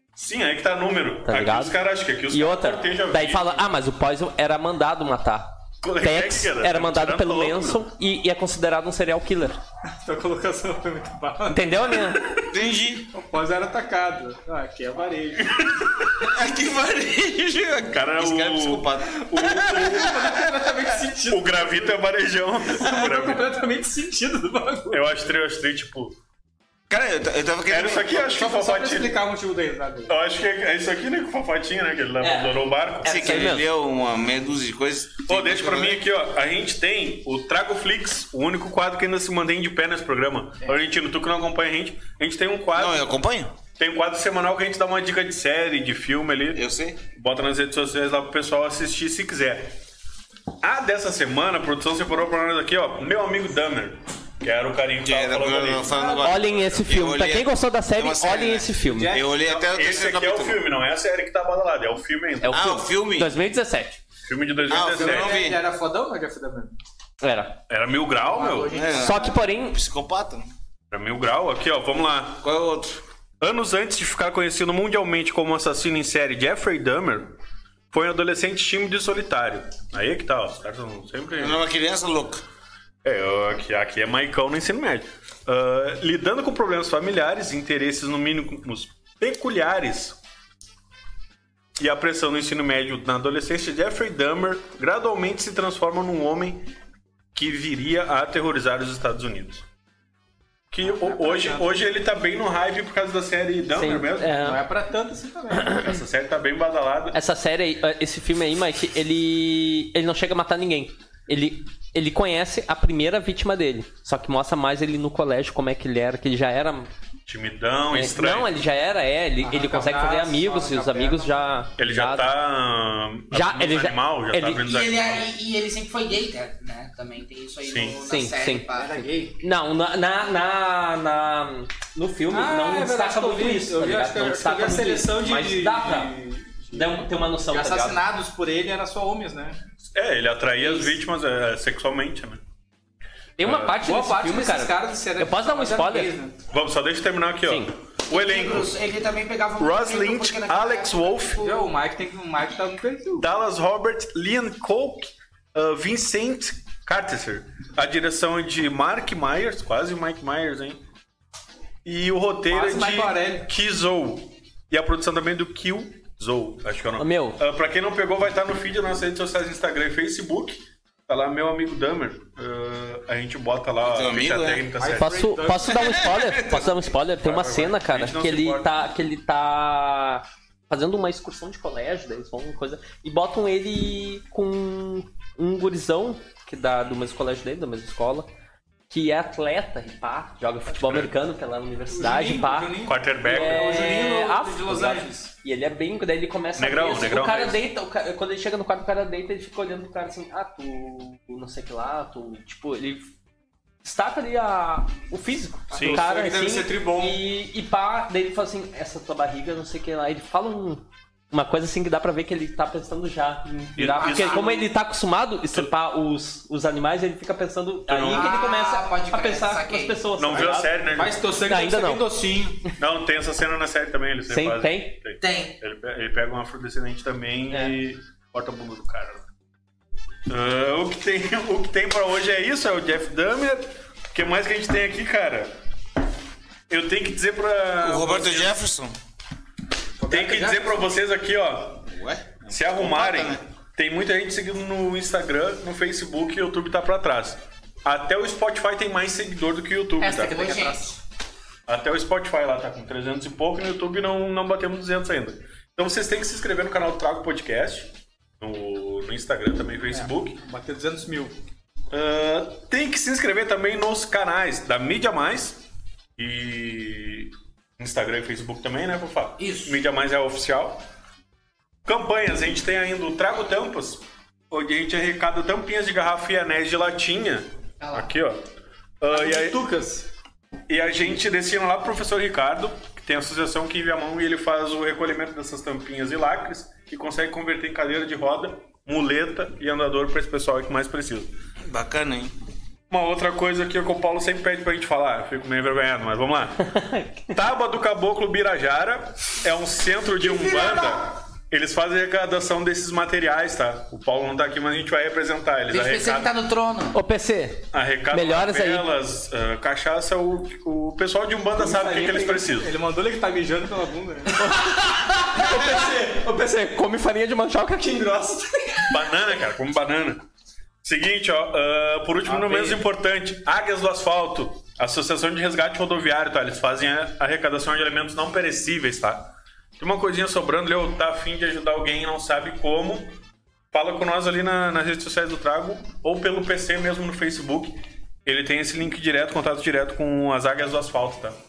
Sim, aí que tá número. Tá aqui ligado? os caras acham que aqui os E caras outra, cortejam a daí vítima. fala, ah, mas o Poison era mandado matar. Como é que é, Tex cara? era Tá mandado tirando pelo louco, Manson e, e é considerado um serial killer. Tua colocação foi muito bala. Entendeu, né? Entendi. O pós era atacado. Ah, aqui é varejo. Aqui varejo. Cara, Esse cara é o- psicopata. completamente sentido. O gravito é varejão. O gravito- Completamente sentido do bagulho. eu acho tri, eu acho tri, tipo. Cara, eu, t- eu tava querendo. Era isso aqui, eu acho que o Só pra Fofatinho. explicar o motivo da risada. Eu acho que é isso aqui, né? Que o Fofatinho, né? Que ele abandonou o barco. Sei que Essa aí ele mesmo. leu uma meia dúzia de coisas. Pô, deixa pra mim aqui, ó. A gente tem o Trago Flix, o único quadro que ainda se mantém de pé nesse programa. Florentino, tu que não acompanha a gente, a gente tem um quadro. Não, eu acompanho. Tem um quadro semanal que a gente dá uma dica de série, de filme ali. Eu sei. Bota nas redes sociais lá pro pessoal assistir se quiser. A dessa semana, a produção separou pra nós aqui, ó. Meu amigo Dummer, que era o carinho que Que é tava era falando eu ali. falando agora. Olhem esse filme. Pra olhei- quem gostou da É série, uma série, olhem né? esse filme. Eu olhei até o Esse terceiro aqui é o capítulo. filme, não é a série que tá badalada, é o filme ainda. É o Ah, filme. o filme? 2017. Filme de Ah, o filme 2017. não vi. Ele era fodão ou Jeff Dahmer? Era. Era mil grau, meu. É, Só que, porém, Psicopata. né? Era mil grau. Aqui, ó, vamos lá. Qual é o outro? Anos antes de ficar conhecido mundialmente como assassino em série Jeffrey Dahmer, foi um adolescente tímido e solitário. Aí é que tá, ó. Os caras são sempre. Ele é uma criança louca. É, eu- aqui, aqui é Maicão no ensino médio. Ah, lidando com problemas familiares, interesses no mínimo peculiares e a pressão no ensino médio na adolescência, Jeffrey Dahmer gradualmente se transforma num homem que viria a aterrorizar os Estados Unidos. Que ho- hoje, hoje ele tá bem no hype por causa da série Dahmer sem- mesmo. é, Não é pra tanto assim também. Essa série tá bem badalada. essa série aí, esse filme aí, Mike, ele. ele não chega a matar ninguém. Ele, ele conhece a primeira vítima dele. Só que mostra mais ele no colégio, como é que ele era, que ele já era. Timidão, estranho. É, Não, ele já era, é, ele, Ah, ele consegue fazer braço, amigos e os arranca a amigos já. Ele já tá. Já- ele abrindo os já- animal, já tá ele- abrindo os E ele, animal. é- e ele sempre foi gay, tá? né? Também tem isso aí Sim. no, na Sim, série. sim. pá. Era gay? Não, na, na, na- na- no filme Ah, é não verdade, destaca eu muito vi, isso, eu tá vi, ligado? acho que eu- não acho que eu destaca vi a muito seleção isso, de- Mas de- dá pra de- dar um- ter uma noção, E tá ligado? assassinados por ele eram só homens, né? É, ele atraía as vítimas é, sexualmente, né? Tem uma parte Boa desse parte filme, desses cara... caras de série eu posso dar um eram spoiler? gays, né? Vamos, só deixa eu terminar aqui, Sim. ó. O elenco. Ele também pegava um Ross negro, Lynch, porque naquela Alex época, Wolff, tipo, Então, o Mike tem que. O Mike tá no perfil. Dallas Robert, Liam Coke, uh, Vincent Carter. A direção é de Mark Myers, quase o Mike Myers, hein? E o roteiro Quase Mike é de Aurélio. Kizou. E a produção também é do Kill Zou, acho que é o nome. Ah, Meu. Uh, pra quem não pegou, vai estar no feed nas redes sociais, Instagram e Facebook. Tá lá meu amigo Dummer. Uh, a gente bota lá Teu a ficha amigo, é? técnica certa. Posso, posso dar um spoiler? Posso dar um spoiler? Tem uma vai, vai. cena, A cara, gente não que se ele, importa. tá, que ele tá fazendo uma excursão de colégio, daí eles vão coisa. E botam ele com um gurizão que dá do mesmo colégio dele, da mesma escola, que é atleta e pá, joga futebol americano pela universidade e pá. Quarterback. É, O Juninho afro, de Los exato. Angeles. E ele é bem, daí ele começa Negrão, a ver, assim, negrão, o cara mas- deita, o cara- quando ele chega no quarto, o cara deita, ele fica olhando pro cara assim, ah, tu, tu não sei o que lá, tu, tipo, ele destaca ali a, o físico Sim. do cara, Isso assim, deve ser tribom. E, e pá, daí ele fala assim, essa tua barriga, não sei o que lá, ele fala um- uma coisa assim que dá pra ver que ele tá pensando já em virar, Isso- porque isso- como ele tá acostumado a estrepar os, os animais, ele fica pensando, aí não- que ele começa Ah, pode a crer, pensar saquei. com as pessoas. Não tá viu a ligado? série, né? Mas teu sangue Ainda deve ser não. bem docinho. Não, tem essa cena na série também. Ele sempre Sim, faz- tem? Tem. Ele, pe- ele pega um afrodescendente também É. e corta a bunda do cara. Ah, o, que tem, o que tem pra hoje é isso, é o Jeff Dahmer. O que mais que a gente tem aqui, cara? Eu tenho que dizer pra. Ah, O Roberto Jefferson. Tenho que dizer pra vocês aqui, ó. Ué? Se arrumarem, Compacta, né? tem muita gente seguindo no Instagram, no Facebook e o YouTube tá pra trás. Até o Spotify tem mais seguidor do que o YouTube, Essa tá? que eu tô aqui atrás. Até o Spotify lá tá com 300 e pouco, no YouTube não, não batemos 200 ainda. Então vocês têm que se inscrever no canal do Trago Podcast, no, no Instagram também, no Facebook. Bateu 200 É, mil. Ah, tem que se inscrever também nos canais da Mídia Mais e Instagram e Facebook também, né, Fofá? Isso. Mídia Mais é a oficial. Campanhas, a gente tem ainda o Trago Tampas, onde a gente arrecada tampinhas de garrafa e anéis de latinha. Ah lá. Aqui, ó. Ah, e aí- Tucas. e a gente descia lá pro professor Ricardo, que tem a associação que envia a mão e ele faz o recolhimento dessas tampinhas e lacres e consegue converter em cadeira de roda, muleta e andador para esse pessoal que mais precisa. Bacana, hein? Uma outra coisa que o Paulo sempre pede pra gente falar, eu fico meio envergonhado, mas vamos lá. Taba do Caboclo Birajara é um centro de Umbanda. Eles fazem arrecadação desses materiais, tá? O Paulo não tá aqui, mas a gente vai representar. Eles Deixa eu pensar que arrecadam tá no trono. Ô PC, arrecada Melhoras aí. velas, ah, cachaça, o, o pessoal de Umbanda sabe o que, que eles precisam. Ele mandou ele que tá mijando pela bunda, né? Ô PC, come farinha de mandioca que engrossa. Banana, cara, como banana. Seguinte, ó, ah, por último, não menos importante, Águias do Asfalto, Associação de Resgate Rodoviário, tá? Eles fazem a arrecadação de alimentos não perecíveis, tá? Tem uma coisinha sobrando, Leo, tá afim de ajudar alguém e não sabe como, fala com nós ali na- nas redes sociais do Trago ou pelo PC mesmo no Facebook. Ele tem esse link direto, contato direto com as Águias do Asfalto, tá?